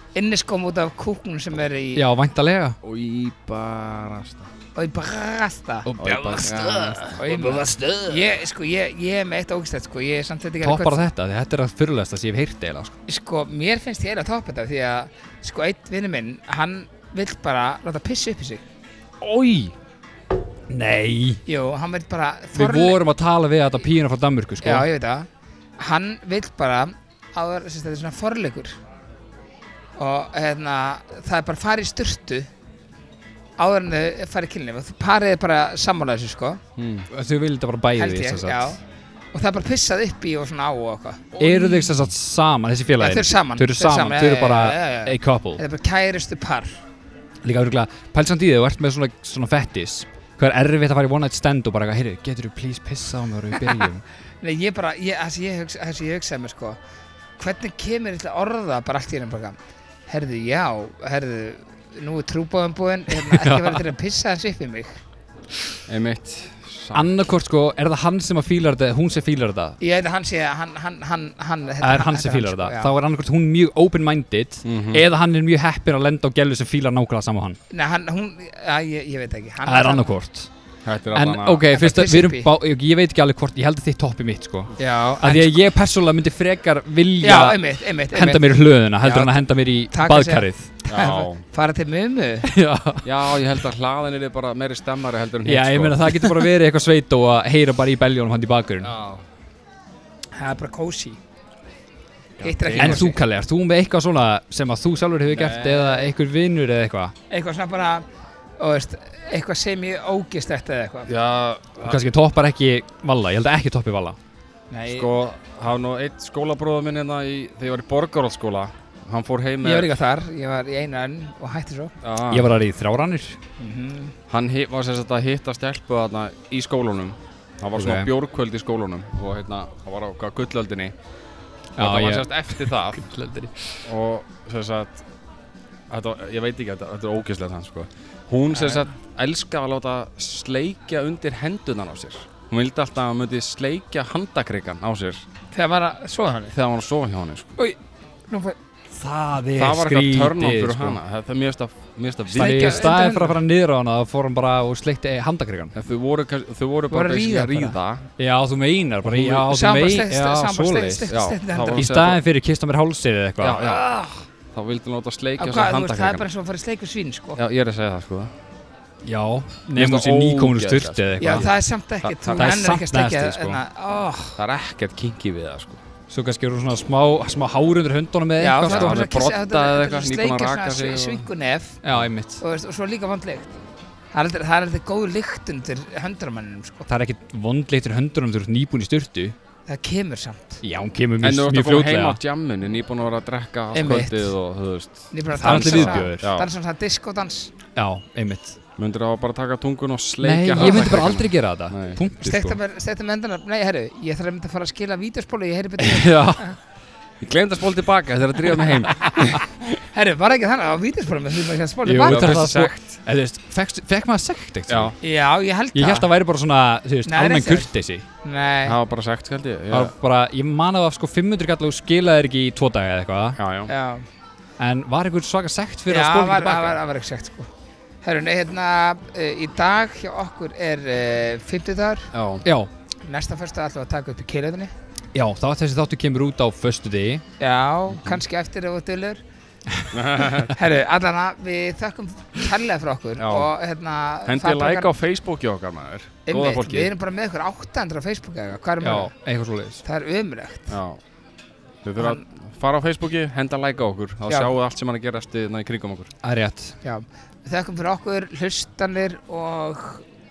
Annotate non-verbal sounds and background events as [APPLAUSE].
inniskóm út af kúknum sem er í Já, væntalega Og í barasta og í brasta Og barasta og í brasta ég, sko, ég, ég er með eitt ógstætt sko, ég er samt þetta ekki alveg Toppar hvort- þetta, því þetta er að fyrirlegasta sem ég hef heyrt eiginlega sko. sko, mér finnst ég eiginlega topp þetta því að, sko, einn vinnu minn hann vill bara láta pissa upp í sig Ói Nei jú, hann vill bara Við vorum að tala við þetta píina frá Danmörku sko. já, ég veit það hann vill bara áður, sérst, þetta er svona forleikur og hérna það er bara að fara í styrtu áður en þau fara í kynlíf og þú parið er bara sammála þessu sko Þau vilja þetta bara bæði held ég, sem sagt. já og það er bara pissað upp í og svona á og eitthvað Eru þau sem sagt saman, þessi Já, þau félagin? eru saman, Þau eru þau eru saman, saman, þau já, eru já, bara já, já, já. a couple þetta er bara kærustu par Líka örgulega, pælsamt í þau, þú ert með svona, svona fettis Hvað er erfitt að fara í one night stand og bara eitthvað, heyrðu, getur þú please pissa á mér og [LAUGHS] við byrjum Nei, ég bara, ég, þessi ég, hugsa, þessi ég hugsaði mér sko hvernig kemur þetta orða bara allt í hérna bara herðu, já, herðu nú er trúbóðan búinn, hérna, [LAUGHS] ekki verið til að pissa hans upp í mig Einmitt Annarkort sko, er það hann sem að fílar þetta, eða hún sem fílar þetta Ég veit að hann sé að hann, hann, hann, hann sko, Það er hann sem fílar þetta, þá er annarkort hún mjög open-minded Eða hann er mjög heppin að lenda á gælu sem fílar nákvæmlega saman og hann Nei, hann, hún, að, ég, ég veit ekki hann, Það er annarkort Þetta er En allan ok, Þetta fyrst að við erum pissi bá, ég, ég veit ekki alveg hvort, ég held að þið toppi mitt sko Já, Af því að ég persónulega myndi frekar vilja já, einmitt, einmitt, einmitt. henda mér í hlöðuna heldur Já. hann að henda mér í Taka sig- baðkarið Já Fara til mömu Já, [LAUGHS] Já, ég held að hlaðin er bara meiri stemmari heldur en hitt sko. já ég meina það getur bara verið eitthvað sveit og að heyra bara í beljónum hann í bakgrunn Það er bara kósi Hitt er ekki En þú kósí. Kalli, ert þú með eitthvað svona sem að þú sjálfur hefur gert eða einhver vinnur eða eitthvað Eitthvað svona bara og veist, eitthvað sem ég ógist þetta eða eitthvað Já, og kannski toppar ekki Valla, ég held að ekki toppi Valla Nei, sko, hafa nú eitt skólabróða minn hérna í, þegar ég var í borgaróðskóla Hann fór heim ég með var líka þar Ég var í einu önn og hætti svo Já. Ég var að reyði þrárannir Hann hi- var sem sagt að hitta stelpu þarna í skólunum Það var svona Ok. bjórkvöld í skólunum og hérna, það var á hvað, gullöldinni og Já, það var ég- sem sagt eftir [LAUGHS] það og sem sagt þetta, var- ég veit ekki, þetta, þetta er ógeðslega þann sko. hún sem sagt elskaði að láta sleikja undir hendunan á sér hún vildi alltaf að hann myndi sleikja handakrikan á sér Þegar var að svo hann þegar hann var að sofa hjá henni sko. Nú fæ- Það er það var eitthvað törnum fyrir sko. hana það, það er mjög stað, mjög stað Sleikja- Í Ekki- staðið fyrir að fara niður á hana þá fór hann bara og eh, sleikti handakrikan þau voru, kannski- þau voru bara Voru að basically ríða bara. ríða Já, þú meinar bara, já, þú Sama meinar stein- sama Já, stein- svoleiðis stein- Já, stein- stein- það var- Í staðið fyrir kista mér hálsið eða já, eitthvað já, þá vildi hann láta Á sleikja Ah, hvað, sér þú veist, Það er bara handakrikan eins og að fara í sleik og svín sko. já, ég er að segja það sko Já, finnst nefnum það sér nýkominu ógeðslegt, styrti eða Já, eitthvað það er samt ekkert, það- þú það er ennur ekki að samt sleikja hérna, nasty, sko. en að, óh, það er ekkert kinky við það sko Svo kannski eru svona smá, smá hár undir höndunum eða Já, eitthvað það var sko. hann svona er broddað eða eitthvað, nýbúinn að sleikir raka sig svona og- svingunef Já, einmitt og, veist, og svo líka vandlegt. Það er aldrei, það er aldrei góð lykt undir höndramanninum, sko. Það er ekkit vondleitt fyrir höndunum þegar þú ert nýbúin í styrtu Það kemur samt. Já, hún kemur En mjög, þú ert mjög að koma heim fljótlega á djamminu, nýbúin að vera að drekka allt Einmitt. kvöldið og þú veist Ég er bara að Það er dansa alltaf viðbjöður Já. Dansa svona diskodans. Já, einmitt Myndir það bara taka tungun Nei, og sleikja hérna? ég myndi bara handleggina? aldrei gera þetta Nei. Punktur Stekta sko með, stekta með endanar. Nei, herru, ég þarf að mynda að fara að skila vídeospólu, ég heyri betur. [LAUGHS] Já, Ég glemd að spóla tilbaka þegar að drífa mig heim [LAUGHS] herru, var ekki þannig að vídeospólu með því maður sé að spóla jú, tilbaka? þetta það er það sko fyrst sekt. En þú veist, fekkst- Fekk maður sekt Já, eitthvað? Já, ég held það. Ég held að væri bara svona, þú veist, Nei, almenn reyndar. kurteisi Nei, það var bara sekt held ég Það var Já, bara, ég man að það sko 500 gall og skilaði þér ekki í tvo daga eða eitthvað já, já já. En var einhver svaka sekt fyrir Já, að það spóla var, ekki það var, tilbaka? það var ekki sekt, sko. Herru, nei, hérna, uh, í dag hjá okkur er uh, 50 Já, Já, Næsta fyrsta ætlum við að taka upp í keilöðinni. já, þá þessi þáttu kemur út á föstu degi Já, kannski eftir ef þú dölur. [LAUGHS] Herru, allana, við þökkum kærlega frá okkur. Já. Og hérna, hendi það like á okkar- Facebooki okkar maður Góða Einmitt, Við fólki erum bara með ykkur 800 á Facebook eða, eitthvað, hvað er Já, maður? eitthvað svoleiðis Það er umrægt. Já Þau þurfa að fara á Facebooki, henda like á okkur Þá Já. sjáu allt sem hann er að gerast í- hérna í kringum okkur Það er rétt Já, við þökkum fyrir okkur, hlustanir og...